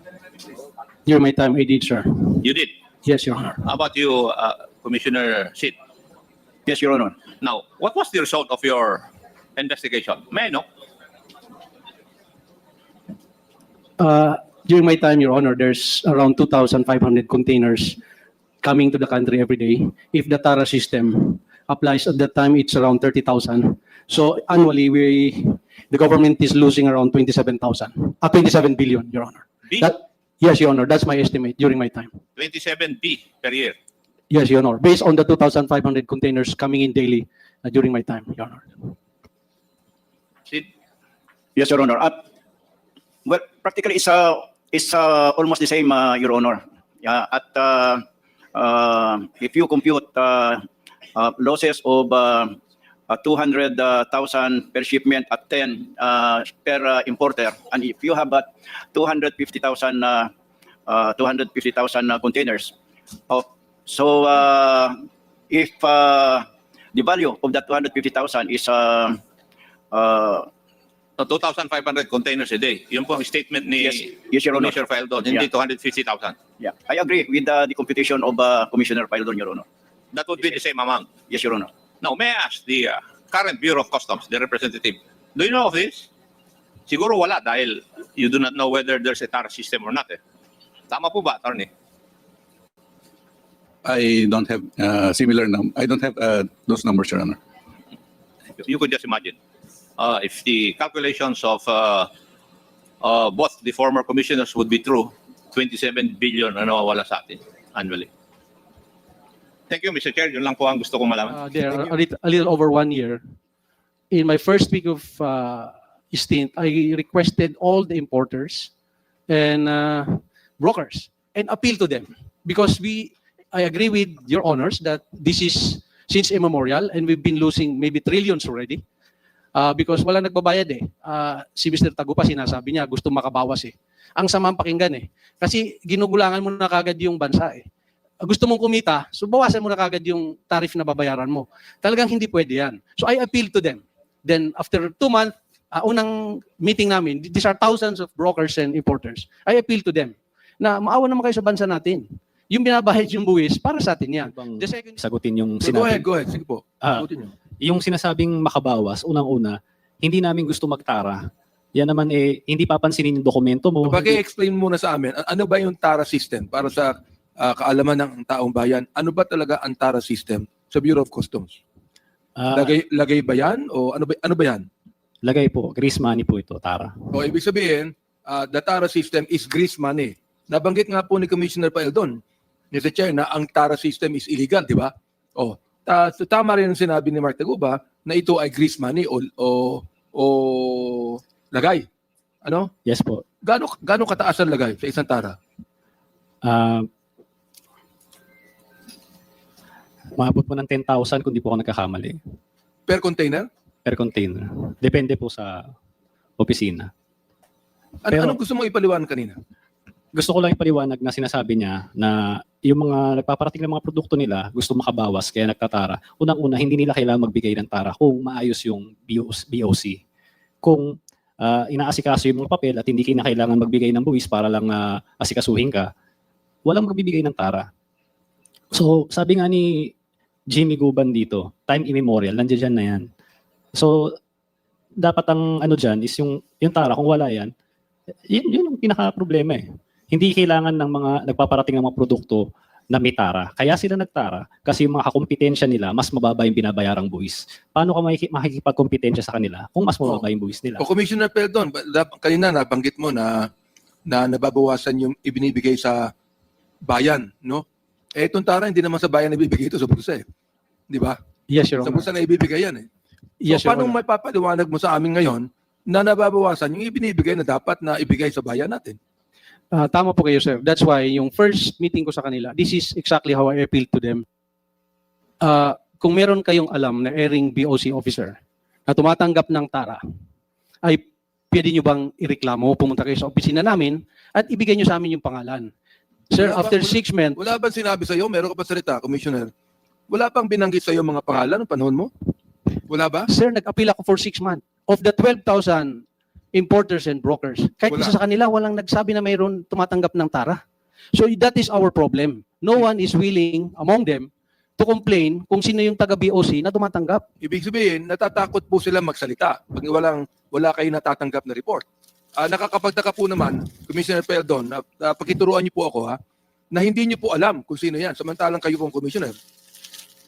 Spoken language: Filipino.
During my time, I did, sir. You did. Yes, Your Honor. How about you, uh, Commissioner Sid? yes, Your Honor. Now, what was the result of your investigation? May I know? Uh, during my time, Your Honor, there's around 2,500 containers coming to the country every day. If the TARA system applies at that time, it's around 30,000. So annually, we, the government is losing around 27,000, uh, 27 billion, Your Honor. B, That, yes, Your Honor, that's my estimate during my time. 27B per year. Yes, Your Honor, based on the 2,500 containers coming in daily uh, during my time, Your Honor. Sid? Yes, Your Honor. Uh, well, practically it's uh, it's uh, almost the same, uh, Your Honor. Yeah, at uh, uh, if you compute uh, uh, losses of uh, uh, 200,000 per shipment at 10 uh, per uh, importer, and if you have uh, 250,000 uh, uh, 250,000 uh, containers, oh, so uh, if uh, the value of that 250,000 is uh, uh, So 2,500 containers a day. Yun po ang statement ni yes, yes, Your Honor. Commissioner Faeldon, hindi 250,000. Yeah, I agree with uh, the computation of uh, Commissioner Paildon, Your Honor. That would be the same amount. Yes, Your Honor. Now, may I ask the uh, current Bureau of Customs, the representative, do you know of this? Siguro wala dahil you do not know whether there's a TARA system or not. Eh. Tama po ba, attorney? I don't have uh, similar num. I don't have uh, those numbers, Your Honor. You could just imagine. Uh, if the calculations of uh, uh, both the former commissioners would be true, 27 billion na nawawala sa atin annually. Thank you, Mr. Chair. Yun lang po ang gusto kong malaman. Uh, there, a little, a little over one year. In my first week of uh, stint, I requested all the importers and uh, brokers and appeal to them because we, I agree with your honors that this is since immemorial and we've been losing maybe trillions already. Uh, because wala nagbabayad eh. Uh, si Mr. Tagupa sinasabi niya gusto makabawas eh. Ang samang pakinggan eh. Kasi ginugulangan mo na kagad yung bansa eh gusto mong kumita, so bawasan mo na kagad yung tariff na babayaran mo. Talagang hindi pwede yan. So I appeal to them. Then after two months, uh, unang meeting namin, these are thousands of brokers and importers. I appeal to them na maawa naman kayo sa bansa natin. Yung binabayad yung buwis, para sa atin yan. Bang The second, sagutin yung Go ahead, sinabi. go ahead. Sige po. Ah, niyo. yung sinasabing makabawas, unang-una, hindi namin gusto magtara. Yan naman eh, hindi papansinin yung dokumento mo. Paki-explain muna sa amin, ano ba yung TARA system para sa ah, kaalaman ng taong bayan? Ano ba talaga ang TARA system sa Bureau of Customs? Ah, Lagay, lagay ba yan? O ano ba, ano ba yan? lagay po, grease money po ito, tara. O ibig sabihin, ah, the TARA system is grease money. Nabanggit nga po ni Commissioner Paeldon, Mr. Chair, na ang TARA system is illegal, di ba? O, ta- so tama rin ang sinabi ni Mark Taguba na ito ay grease money o, o, o lagay. Ano? Yes po. Gano, gano kataas ang lagay sa isang TARA? Ah, maabot po ng 10,000 kung di po ako nagkakamali Per container? per container. Depende po sa opisina. An- Pero- anong gusto mo ipaliwanag kanina? Gusto ko lang ipaliwanag na sinasabi niya na yung mga nagpaparating ng mga produkto nila gusto makabawas kaya nagtatara. Unang-una, hindi nila kailangan magbigay ng tara kung maayos yung BOC. Kung ah, inaasikaso yung mga papel at hindi kinakailangan magbigay ng buwis para lang ah, asikasuhin ka, walang magbibigay ng tara. So, sabi nga ni Jimmy Guban dito, time immemorial, nandiyan dyan na yan. So, dapat ang ano dyan is yung, yung tara, kung wala yan, yun, yun yung pinaka-problema eh. Hindi kailangan ng mga nagpaparating ng mga produkto na may tara. Kaya sila nagtara kasi yung mga kakompetensya nila, mas mababa yung binabayarang buwis. Paano ka makiki- makikipagkompetensya sa kanila kung mas mababa yung buwis nila? O Commissioner Peldon, kanina nabanggit mo na na nababawasan yung ibinibigay sa bayan, no? Eh, itong tara, hindi naman sa bayan ibibigay ito sa bulsa eh. Di ba? yes, Your Sa Honor. bulsa na ibibigay yan eh. Yes, so, Your paano Honor. may papaliwanag mo sa amin ngayon na nababawasan yung ibinibigay na dapat na ibigay sa bayan natin? Ah, tama po kayo, sir. That's why yung first meeting ko sa kanila, this is exactly how I appealed to them. Ah, kung meron kayong alam na erring BOC officer na tumatanggap ng tara, ay pwede nyo bang ireklamo, pumunta kayo sa opisina namin at ibigay nyo sa amin yung pangalan. Sir, Wala ba- after wala- six months, Wala bang sinabi sa'yo, meron ka pa salita, Commissioner? Wala pang binanggit sa'yo mga pangalan ng panahon mo? Wala ba? sir, nag-appeal ako for six months. Of the 12,000 importers and brokers, kahit Wala. isa sa kanila, walang nagsabi na mayroon tumatanggap ng tara. So that is our problem. No one is willing among them to complain kung sino yung taga-BOC na tumatanggap. Ibig sabihin, natatakot po sila magsalita pag walang, wala kayo natatanggap na report. Ah, nakakapagtaka po naman, Commissioner Peldon, na, na pakituruan niyo po ako ha, na hindi niyo po alam kung sino yan, samantalang kayo pong Commissioner.